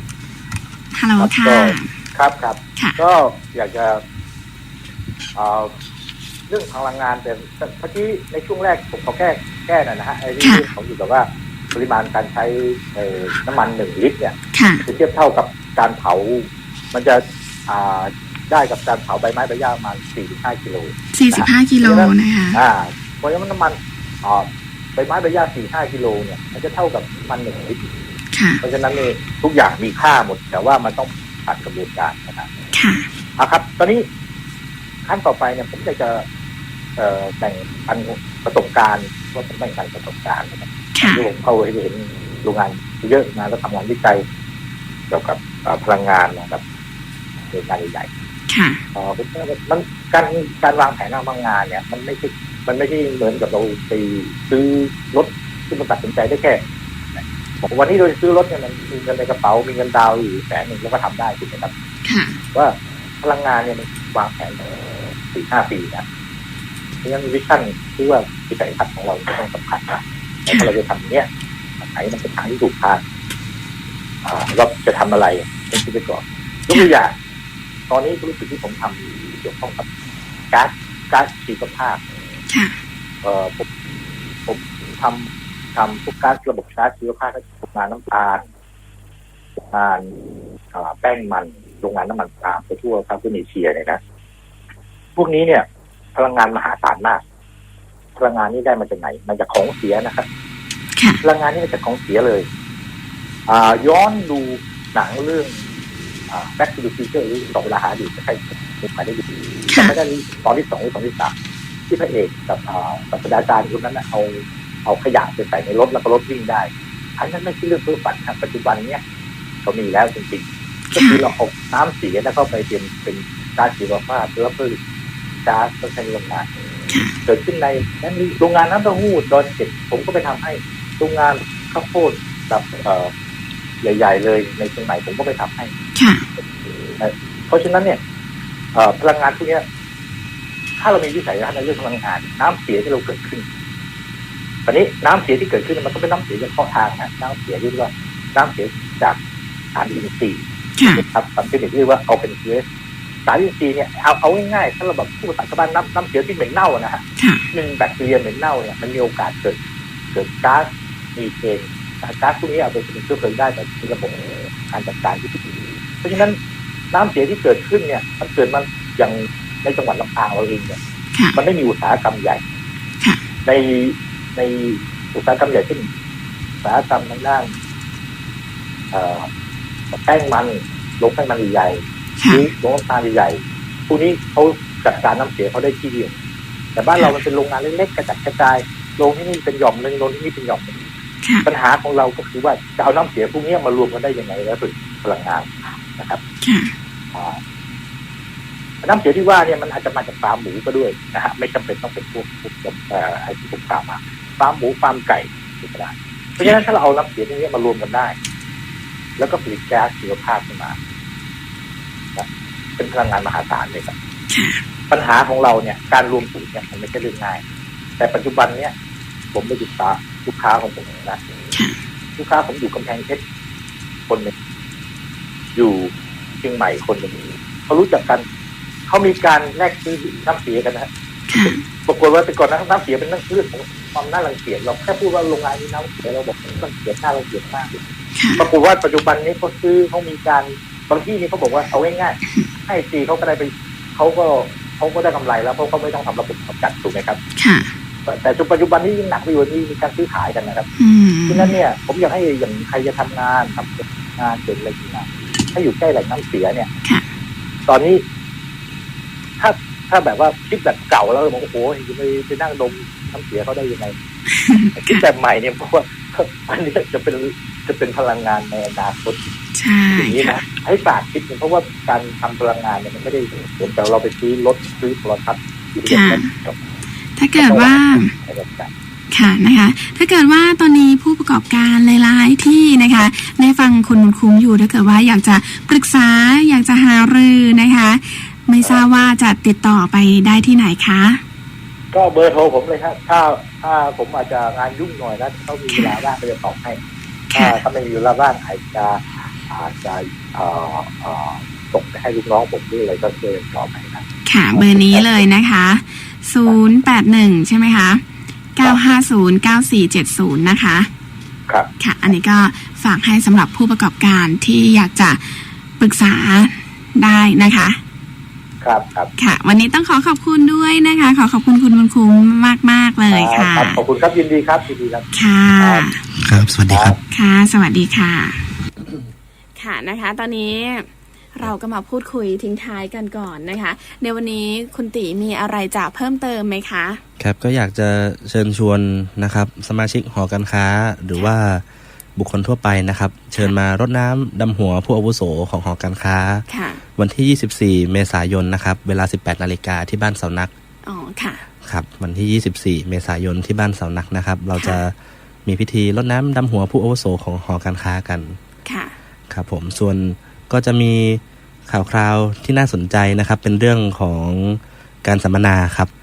ฮัลโหลครับค่ะก็ครับครับ ค่ะ ก็อยากจะเอ่อเรื่องพลังงานแต่แต่เมื่อกี้ในช่วงแรกผมขอแก้แก้หน่อยนะฮะไอ้เรื่องของอยู่กับว่าปริมาณการใช้เอ่อน้ำมันหนึ่งลิตรเนี่ยค่ะ จะเทียบเท่ากับการเผา มันจะอ่า ได้กับการเผาใบไม้ใบหญ้าประมาณ4-5กิโล45กิโลนะคะอ่าเพราะฉะนั้นน้ำมันอ่าใบไม้ใบหญ้า4-5กิโลเนี่ยมันจะเท่ากับน้ำมันหนึ่งลิตรค่ะเพราะฉะนั้นนี่ทุกอย่างมีค่าหมด แต่ว่ามันต้องผ่านกระบวนการนะครับค่ะเอาครับ ตอนนี้ขั้นต่อไปเนี่ยผมอยากจะเอ่อแบ่งปันประสบการณ์ว่าผมแบ่งปันประสบการณ์นะครับค่ะที่ผมเข้าไปเห็นโรงงานเยอะมาแล้วทำงานวิจัยเกี่ยวกับเอ่อพลังงานนะครับโรงงานใหญ่ ค่ะๆเอ่อผมว่ามันการการวางแผนทางพลังงานเนี่ย มันไม่ใช่มันไม่ใช่เหมือนกับเราไปซื้อรถที่มันตัดสินใจได้แค่บอกวันนี้เราจะซื้อรถเนี่ยมันมีเงินในกระเป๋ามีเงินดาวน์อยู่แสนหนึ่งแล้วก็ทำได้ถูกไหมครับค่ะว่าพลังงานเนี่ยมันวางแผนสี่ห้าปีนะเพราะฉะนั้นวิชั่นที่ว่าวิสัยทัศน์ของเราต้องสำคัญนะแต่ถ้าเราจะทำอย่างเนี้ยไหนมันเป็นทางที่ถูกทางอ่าเราจะทำอะไรต้องคิดไปก่อนยกตัวอย่าง ตอนนี้ธุรกิจที่ผมทำเกี่ยวข้องกับก๊าซก๊าซชีวภาพค่ะเอ่อผมผมทำทำพวกก๊าซระบบก๊าซชีวภาพให้โรงงานน้ำตาลโรงงานอ่าแป้งมันโรงงานน้ำมันปาล์มไปทั่วทางเอเชียเนี่ยนะพวกนี้เนี่ย พลังงานมหาศาลมาก พลังงานนี้ได้มาจากไหนมาจากของเสียนะครับค่ะพลังงานนี้มาจากของเสียเลย อ่าย้อนดูหนังเรื่องอ่า Back to the Future หรือต่อเวลาหาอดีตใครผมหมายได้ดูค่ะไม่ได้ตอนที่สองหรือตอนที่สามที่พระเอกกับอ่ากับศาสตราจารย์คนนั้นนะเอาเอาขยะไปใส่ในรถแล้วก็รถวิ่งได้ อันนั้นไม่ใช่เรื่องเพ้อฝันครับปัจจุบันเนี้ยก็มีแล้วจริงๆก็คือเราเอาน้ำเสียแล้วก็ไปเป็นเป็นก๊าซชีวภาพแล้วผลิตก๊าซต้องใช้โรงงานเกิดขึ้นในนั้นมีโรงงานน้ำเต้าหู้ดอนเจ็ดผมก็ไปทำให้โรงงานข้าวโพดกับเอ่อใหญ่ ๆ เลยในเชียงใหม่ผมก็ไปทำให้ค่ะ เพราะฉะนั้นเนี่ยเอ่อพลังงานพวกเนี้ยถ้าเรามีวิสัยทัศน์ในเรื่องพลังงาน น้ำเสียที่เราเกิดขึ้นตอนนี้น้ำเสียที่เกิดขึ้นมันก็เป็นน้ำเสียเฉพาะทางนะน้ำเสียที่เรียกว่าน้ำเสียจากสารอินทรีย์ค่ะครับตามที่เรียกว่าเอาเป็นเชื้อสารอินทรีย์เนี่ยเอาเอาง่ายๆถ้าเราแบบพูดภาษาชาวบ้านน้ำน้ำเสียที่เหม็นเน่าอะนะฮะค่ะหนึ่งแบคทีเรียเหม็นเน่าเนี่ยมันมีโอกาสเกิดเกิดก๊าซมีเทนก๊าซพวกนี้เอาไปเป็นเชื้อเพลิงได้แต่มีระบบการจัดการที่ดีเพ ราะฉะนั้นน้ำเสียที่เกิดขึ้นเนี่ย มันเกิดมาอย่างในจังหวัดลำปางเราเองเนี่ยค่ะมันไม่มีอุตสาหกรรมใหญ่ค่ะในในอุตสาหกรรมใหญ่เช่นอุตสาหกรรมทางด้านเอ่อแป้งมันโรงแป้งมันใหญ่ๆค่ะหรือโรงน้ำตาลใหญ่ๆพวกนี้เขาจัดการน้ำเสียเขาได้ที่เดียว แต่บ้านเรามันเป็นโรงงานเล็กๆกระจัดกระจายโรงที่นี่เป็นหย่อมหนึ่งโรงที่นี่เป็นหย่อมหนึ่งค่ะปัญหาของเราก็คือว่าจะเอาน้ำเสียพวกนี้มารวมกันได้ยังไงแล้วเป็น พลังงานนะครับค่ะอ่าน้ำเสียที่ว่าเนี่ยมันอาจจะมาจากฟาร์มหมูก็ด้วยนะฮะไม่จำเป็นต้องเป็นพวกพวกเอ่อไอ้ที่ผมกล่าวมาฟาร์มหมูฟาร์มไก่ก็ได้เพราะฉะนั้นถ้าเราเอาน้ำเสียพวกนี้มารวมกันได้ แล้วก็ผลิตแก๊สชีวภาพขึ้นมานะเป็นพลังงานมหาศาลเลยครับค่ะปัญหาของเราเนี่ย การรวมศูนย์เนี่ยมันไม่ใช่เรื่องง่าย แต่ปัจจุบันเนี่ย ผมไปศึกษาลูกค้าของผมนะค่ะลูกค้าผมอยู่กำแพงเพชรคนหนึ่ง อยู่เชียงใหม่คนหนึ่งเขารู้จักกันเขามีการแลกซื้อน้ำเสียกันนะฮะค่ะปรากฏว่าแต่ก่อนนะน้ำเสียเป็นเรื่องเรื่องของความน่ารังเกียจเราแค่พูดว่าโรงงานนี้น้ำเสียเราบอกมันเสียน่ารังเกียจมากค่ะปรากฏว่าปัจจุบันนี้เขาซื้อเขามีการบางที่นี่เขาบอกว่าเอาง่ายๆให้ฟรีเขาก็ได้ไปเขาก็เขาก็ได้กำไรแล้วเพราะเขาไม่ต้องทำระบบกำจัดถูกไหมครับค่ะแต่จนปัจจุบันนี้ยิ่งหนักไปกว่านี้มีการซื้อขายกันนะครับอืมฉะนั้นเนี่ยผมอยากให้อย่างใครจะทำงานทำงานเกิดอะไรขึ้นมา ถ้าอยู่ใกล้แหล่งน้ำเสียเนี่ยค่ะตอนนี้ ถ้าถ้าแบบว่าคิดแบบเก่าแล้วเราบอกโอ้โหจะไปไปนั่งดมน้ำเสียเขาได้ยังไงคิดแบบใหม่เนี่ยเพราะว่าอันนี้จะเป็นจะเป็นพลังงานในอนาคตใช่อย่างนี้ค่ะนะให้ฝากคิดกันเพราะว่าการทำพลังงานเนี่ยมันไม่ได้เหมือนแต่เราไปซื้อรถซื้อโทรทัศน์ที่เป็นแบบถ้าเกิดว่าในแบบนั้น ค่ะนะคะถ้าเกิดว่าตอนนี้ผู้ประกอบการหลายๆที่นะคะได้ฟังคุณคุ้มอยู่ถ้าเกิดว่าอยากจะปรึกษาอยากจะหารือนะคะ ไม่ทราบว่าจะติดต่อไปได้ที่ไหนคะ ก็เบอร์โทรผมเลยครับถ้าถ้าผมอาจจะงานยุ่งหน่อยนะเขามีเวลาว่างก็จะตอบให้ถ้าค่ะถ้าไม่มีเวลาว่างอาจจะอาจจะเอ่อเอ่อส่งไปให้ลูกน้องผมด้วยเลยก็ช่วยตอบให้นะค่ะเบอร์นี้เลยนะคะ 081 ใช่ไหมคะ 950 9470 นะคะ ครับ ค่ะ อันนี้ก็ฝากให้สำหรับผู้ประกอบการที่อยากจะปรึกษาได้นะคะ ครับครับค่ะ วันนี้ต้องขอขอบคุณด้วยนะคะ ขอขอบคุณคุณบุญคุ้มมากๆเลยค่ะรับขอบคุณครับยินดีครับยินดีครับ ค่ะครับครับ สวัสดีครับ ค่ะ สวัสดีค่ะ ค่ะนะคะ ตอนนี้ เราก็มาพูดคุยทิ้งท้ายกันก่อนนะคะ ในวันนี้คุณตีมีอะไรจะเพิ่มเติมไหมคะ ครับก็อยากจะเชิญชวนนะครับ สมาชิกหอการค้า หรือว่าบุคคลทั่วไปนะครับ เชิญมารดน้ำดำหัวผู้อาวุโสของหอการค้าค่ะวันที่ 24 เมษายนนะครับ เวลา 18 นาฬิกาที่บ้านเสานักอ๋อค่ะครับวันที่ 24 เมษายนที่บ้านเสานักนะครับ เราจะมีพิธีรดน้ำดำหัวผู้อาวุโสของหอการค้ากันค่ะครับผมส่วน ก็จะมีข่าวคราวที่น่าสนใจนะครับ เป็นเรื่องของการสัมมนาครับ